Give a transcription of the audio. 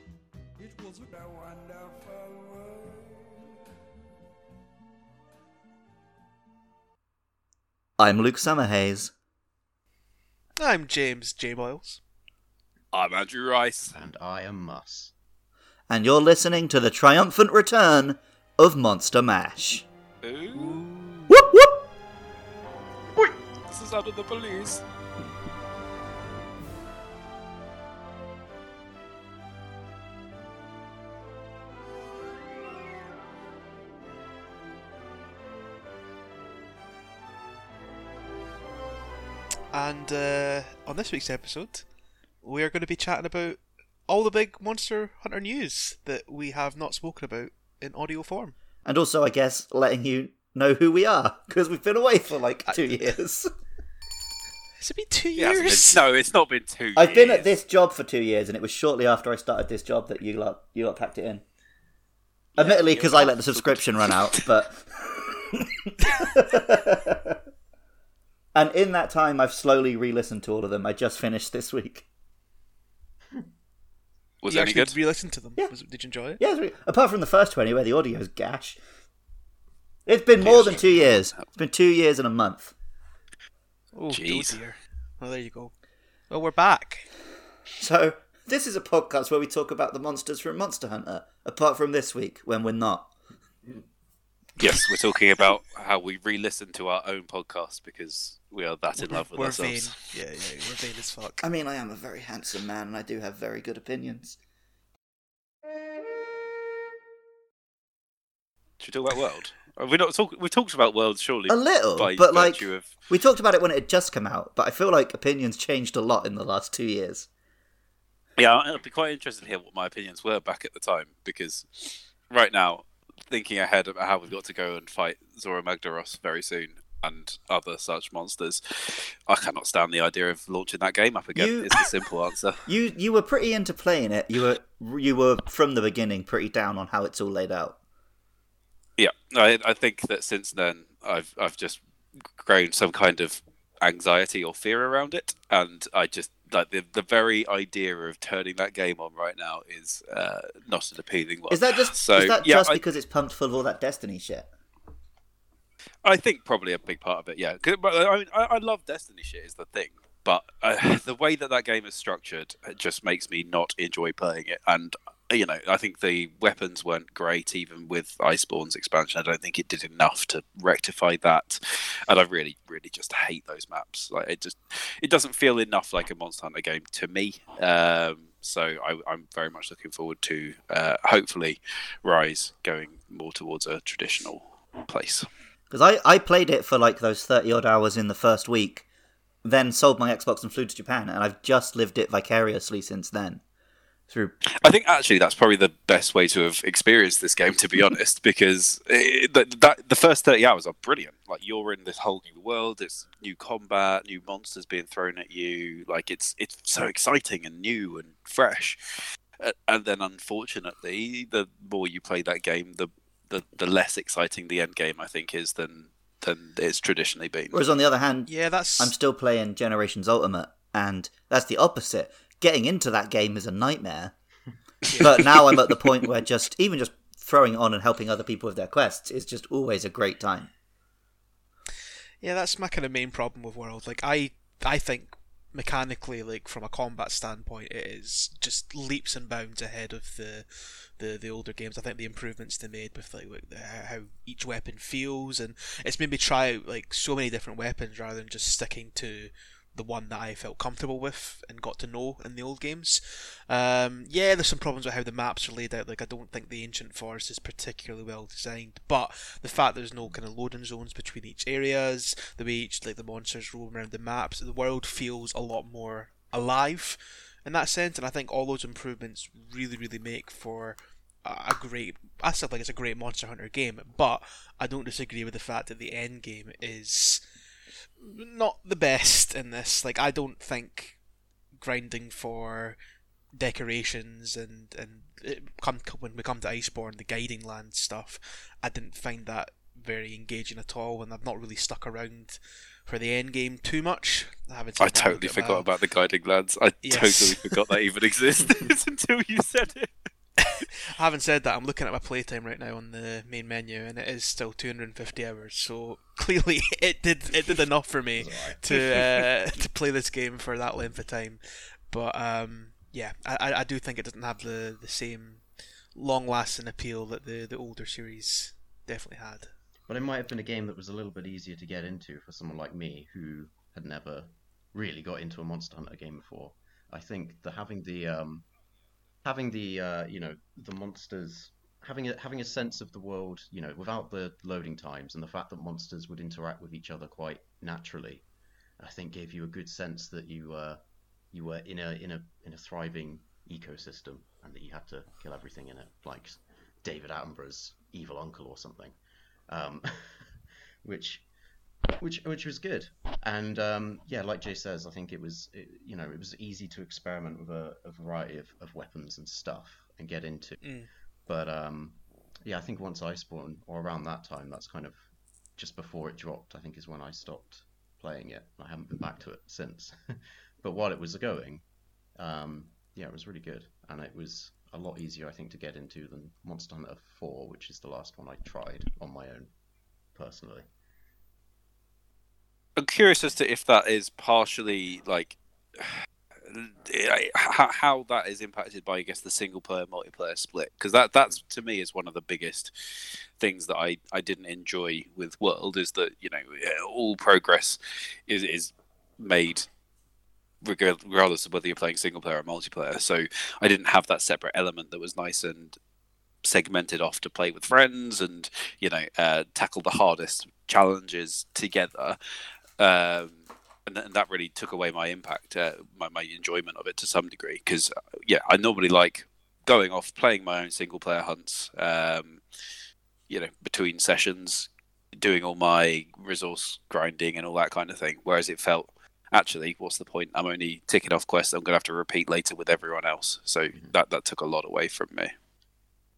A wonderful world. I'm Luke Summerhaze. I'm James J. Boyles. I'm Andrew Rice. And I am Mus. and you're listening to the triumphant return of Monster Mash. Ooh, Whoop whoop! this is under the police. And uh, on this week's episode, we are going to be chatting about all the big Monster Hunter news that we have not spoken about in audio form. And also, I guess, letting you know who we are, because we've been away for like two years. Has it been two It years? been- no, it's not been two. I've been at this job for two years, and it was shortly after I started this job that you lot, you lot packed it in. Admittedly, because I let the subscription run out, but. and in that time, I've slowly re listened to all of them. I just finished this week. Was you any actually good? re-listened to them? Yeah. Was, did you enjoy it? Yeah, it's really- apart from the first 20 where the audio's gash. It's been more than two years. It's been two years and a month. Oh, Jeez. oh dear. Well, there you go. Well, we're back. So, this is a podcast where we talk about the monsters from Monster Hunter, apart from this week when we're not. Yes, we're talking about how we re-listen to our own podcast because we are that in love with we're ourselves. vain. Yeah, yeah, we're vain as fuck. I mean, I am a very handsome man and I do have very good opinions. Should we talk about world? Uh, have we not talk- we talked about world surely. A little, by but like, of we talked about it when it had just come out, but I feel like opinions changed a lot in the last two years. Yeah, I'd be quite interested to hear what my opinions were back at the time because right now, thinking ahead about how we've got to go and fight Zorah Magdaros very soon and other such monsters, I cannot stand the idea of launching that game up again. You- Is the simple answer. You you were pretty into playing it. You were you were from the beginning pretty down on how it's all laid out. Yeah, I, I think that since then I've I've just grown some kind of anxiety or fear around it, and I just like the the very idea of turning that game on right now is uh, not an appealing one. Is that just so? is that yeah, just I- because it's pumped full of all that Destiny shit? I think probably a big part of it, yeah. I, mean, I, I love Destiny shit is the thing, but uh, the way that that game is structured just makes me not enjoy playing it. And you know, I think the weapons weren't great, even with Iceborne's expansion. I don't think it did enough to rectify that. And I really, really just hate those maps. Like it just, it doesn't feel enough like a Monster Hunter game to me. Um, so I, I'm very much looking forward to uh, hopefully Rise going more towards a traditional place. Because I, I played it for like those 30 odd hours in the first week, then sold my Xbox and flew to Japan, and I've just lived it vicariously since then. Through I think actually that's probably the best way to have experienced this game, to be honest, because it, that, that the first thirty hours are brilliant. Like you're in this whole new world, it's new combat, new monsters being thrown at you. Like it's it's so exciting and new and fresh. And then unfortunately, the more you play that game, the the, the less exciting the end game I think is than than it's traditionally been. Whereas on the other hand, Yeah, that's. I'm still playing Generations Ultimate, and that's the opposite. Getting into that game is a nightmare. but now I'm at the point where just even just throwing on and helping other people with their quests is just always a great time. Yeah, that's my kind of main problem with World. Like, I, I think mechanically, like from a combat standpoint, it is just leaps and bounds ahead of the, the, the older games. I think the improvements they made with like, like the, how each weapon feels, and it's made me try out like so many different weapons rather than just sticking to the one that I felt comfortable with and got to know in the old games. Um, yeah, there's some problems with how the maps are laid out. Like, I don't think the ancient forest is particularly well designed, but the fact there's no kind of loading zones between each areas, the way each like the monsters roam around the maps, the world feels a lot more alive in that sense. And I think all those improvements really, really make for a great. I still think it's a great Monster Hunter game, but I don't disagree with the fact that the end game is not the best in this. Like, I don't think grinding for decorations and and it come when we come to Iceborne, the guiding land stuff, I didn't find that very engaging at all, and I've not really stuck around for the end game too much. I. I totally forgot about the guiding lands. I Yes. totally forgot that even existed until you said it. Having said that, I'm looking at my playtime right now on the main menu, and it is still 250 hours. So clearly, it did it did enough for me to uh, to play this game for that length of time. But um, yeah, I, I do think it doesn't have the, the same long lasting appeal that the, the older series definitely had. But it might have been a game that was a little bit easier to get into for someone like me who had never really got into a Monster Hunter game before. I think the having the um, having the uh, you know the monsters having a having a sense of the world you know without the loading times and the fact that monsters would interact with each other quite naturally, I think gave you a good sense that you uh, you were in a in a in a thriving ecosystem and that you had to kill everything in it, like David Attenborough's evil uncle or something, um, which which which was good. And um, yeah, like Jay says, I think it was it, you know it was easy to experiment with a, a variety of, of weapons and stuff and get into. Mm. But um, yeah, I think once Iceborne or around that time, that's kind of just before it dropped. I think is when I stopped playing it. I haven't been back to it since. but while it was going, um, yeah, it was really good, and it was a lot easier, I think, to get into than Monster Hunter 4, which is the last one I tried on my own, personally. I'm curious as to if that is partially like how, that is impacted by, I guess, the single player multiplayer split because that that's to me is one of the biggest things that I, I didn't enjoy with World is that you know all progress is is made regardless of whether you're playing single player or multiplayer. So I didn't have that separate element that was nice and segmented off to play with friends and you know uh, tackle the hardest challenges together. Um, and, th- and, that really took away my impact, uh, my, my enjoyment of it to some degree. Because uh, yeah, I normally like going off playing my own single player hunts. Um, you know, between sessions, doing all my resource grinding and all that kind of thing. Whereas it felt actually, what's the point? I'm only ticking off quests I'm going to have to repeat later with everyone else. So mm-hmm. that that took a lot away from me.